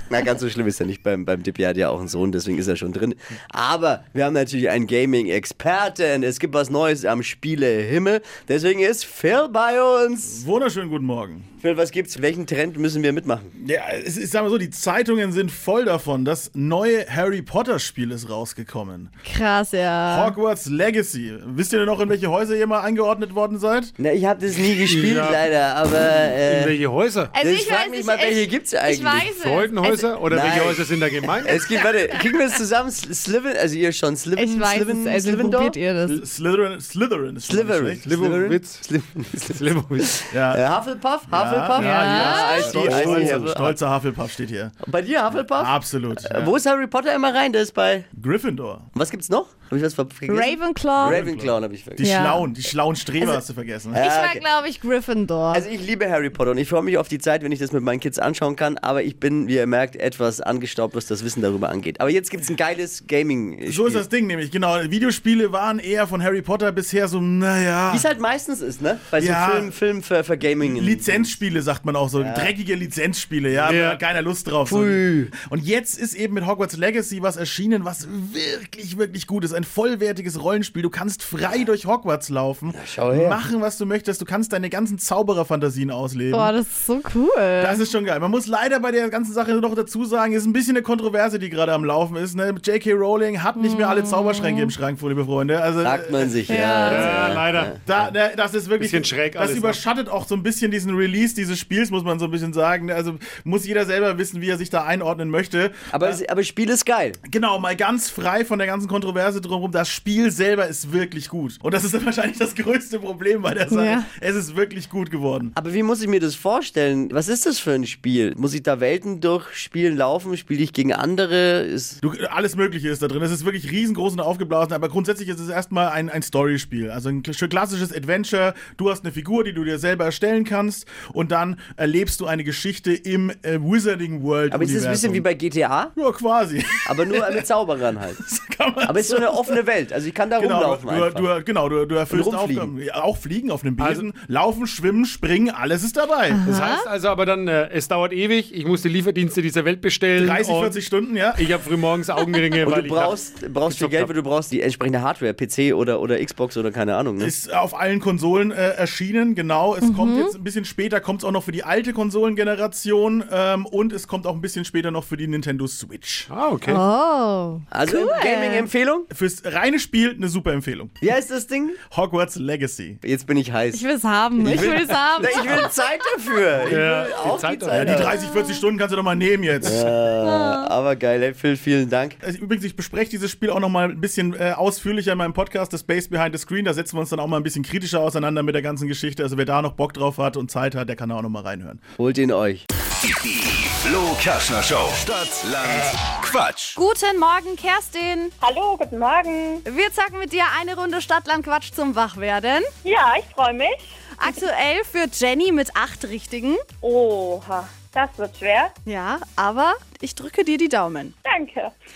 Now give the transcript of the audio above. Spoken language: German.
Na, ganz so schlimm ist er nicht. Beim, beim Dippi hat ja auch einen Sohn, deswegen ist er schon drin. Aber wir haben natürlich einen Gaming-Experten. Es gibt was Neues am Spielehimmel. Deswegen ist Phil bei uns. Wunderschönen guten Morgen. Phil, was gibt's? Welchen Trend müssen wir mitmachen? Ja, es ist, sag mal so, die Zeitungen sind voll davon. Das neue Harry Potter Spiel ist rausgekommen. Krass, ja. Hogwarts Legacy. Wisst ihr denn noch, in welche Häuser ihr mal eingeordnet worden seid? Na, ich habe das nie gespielt, Ja. leider, aber. Äh, In welche Häuser? Also ich ich frag weiß mich nicht, mal, welche ich- gibt's ich eigentlich? weiß. Freudenhäuser? Oder welche Nein. Häuser sind da gemeint? Es gibt, warte, kriegen wir es zusammen? Sliven, also ihr schon, Sliven, Ich weiß Sliven, es, also Slivendor? probiert ihr das. Slytherin, Slytherin ist mal nicht Sliverin. schlecht. Slivovitz. Sliverin. Slivovitz. Ja. Äh, Hufflepuff? Ja, Hufflepuff? ja, I see, Stolz, stolzer, stolzer Hufflepuff steht hier. Bei dir Hufflepuff? Absolut. Ja. Wo ist Harry Potter immer rein? Der ist bei. Gryffindor. Was gibt's noch? Hab ich was ver- vergessen? Ravenclaw. Ravenclaw habe ich Die vergessen. Ja. Schlauen, die schlauen Streber hast du vergessen. Ich war, glaube ich, Gryffindor. Also ich liebe Harry Potter und ich freue mich auf die Zeit, wenn ich das mit meinen Kids anschauen kann, aber ich bin, wie ihr merkt, etwas angestaubt, was das Wissen darüber angeht. Aber jetzt gibt's ein geiles Gaming-Spiel. So ist das Ding nämlich, genau. Videospiele waren eher von Harry Potter bisher so, naja. Wie es halt meistens ist, ne? Bei so Ja. Film, Film für, für Gaming. Lizenzspiele sagt man auch so, dreckige Lizenzspiele, ja, Ja. da hat keiner Lust drauf. So. Und jetzt ist eben mit Hogwarts Legacy was erschienen, was wirklich, wirklich gut ist. Ein vollwertiges Rollenspiel. Du kannst frei durch Hogwarts laufen, schau her. machen, was du möchtest. Du kannst deine ganzen Zaubererfantasien ausleben. Boah, das ist so cool. Das ist schon geil. Man muss leider bei der ganzen Sache noch dazu sagen, es ist ein bisschen eine Kontroverse, die gerade am Laufen ist. Ne? J.K. Rowling hat nicht mehr alle Zauberschränke im Schrank, liebe Freunde. Also, Sagt man sich, ja. Ja, leider. da, ne, das ist wirklich. Bisschen schräg Das alles, ne? überschattet auch so ein bisschen diesen Release dieses Spiels, muss man so ein bisschen sagen. Also muss jeder selber wissen, wie er sich da einordnen möchte. Aber, es, aber Spiel ist geil. Genau, mal ganz frei von der ganzen Kontroverse drumherum. Das Spiel selber ist wirklich gut. Und das ist dann wahrscheinlich das größte Problem bei der Sache. Ja. Es ist wirklich gut geworden. Aber wie muss ich mir das vorstellen? Was ist das für ein Spiel? Muss ich da Welten durchspielen, laufen? Spiele ich gegen andere? Ist Du, alles Mögliche ist da drin. Es ist wirklich riesengroß und aufgeblasen, aber grundsätzlich ist es erstmal ein, ein Storyspiel. Also ein kl- klassisches Adventure. Du hast eine Figur, die du dir selber erstellen kannst und dann erlebst du eine Geschichte im äh, Wizarding World. aber ist das ein bisschen wie bei GTA? Ja, quasi. Aber nur mit Zauberern halt. Aber es ist so eine offene Welt. Also ich kann da Genau, rumlaufen du, einfach. du, genau, du, du erfüllst Und. Aufgaben. Auch fliegen auf einem Besen, laufen, schwimmen, springen, alles ist dabei. Das heißt also aber dann, äh, es dauert ewig, ich muss die Lieferdienste dieser Welt bestellen. 30, und 40 Stunden, ja. Ich habe frühmorgens Augenringe, Und weil du ich brauchst, brauchst viel Geld, hab. weil du brauchst die entsprechende Hardware, PC oder, oder Xbox oder keine Ahnung. Ne? Ist auf allen Konsolen äh, erschienen, genau. Es kommt jetzt ein bisschen später, kommt es auch noch für die alte Konsolengeneration ähm, und es kommt auch ein bisschen später noch für die Nintendo Switch. Ah, okay. Oh. Also cool. Gaming-Empfehlung? Fürs reine Spiel eine super Empfehlung. Wie heißt das Ding? Hogwarts Legacy. Jetzt bin ich heiß. Ich will's haben. Ich will's haben. Na, ich will Zeit dafür. Ich Ja, will die auch Zeit die Ja, Zeit. die haben. 30, 40 Stunden kannst du doch mal nehmen jetzt. Ja, aber geil, ey, Phil, vielen Dank. Also Übrigens, ich bespreche dieses Spiel auch noch mal ein bisschen äh, ausführlicher in meinem Podcast, The Space Behind the Screen. Da setzen wir uns dann auch mal ein bisschen kritischer auseinander mit der ganzen Geschichte. Also wer da noch Bock drauf hat und Zeit hat, der kann da auch noch mal reinhören. Holt ihn euch. Die Flo Kerschner Show. Stadt, Land, Quatsch. Guten Morgen, Kerstin. Hallo, guten Morgen. Wir zacken mit dir eine Runde Stadtland Quatsch zum Wachwerden. Ja, ich freue mich. Aktuell führt Jenny mit acht Richtigen. Oha, das wird schwer. Ja, aber ich drücke dir die Daumen. Danke.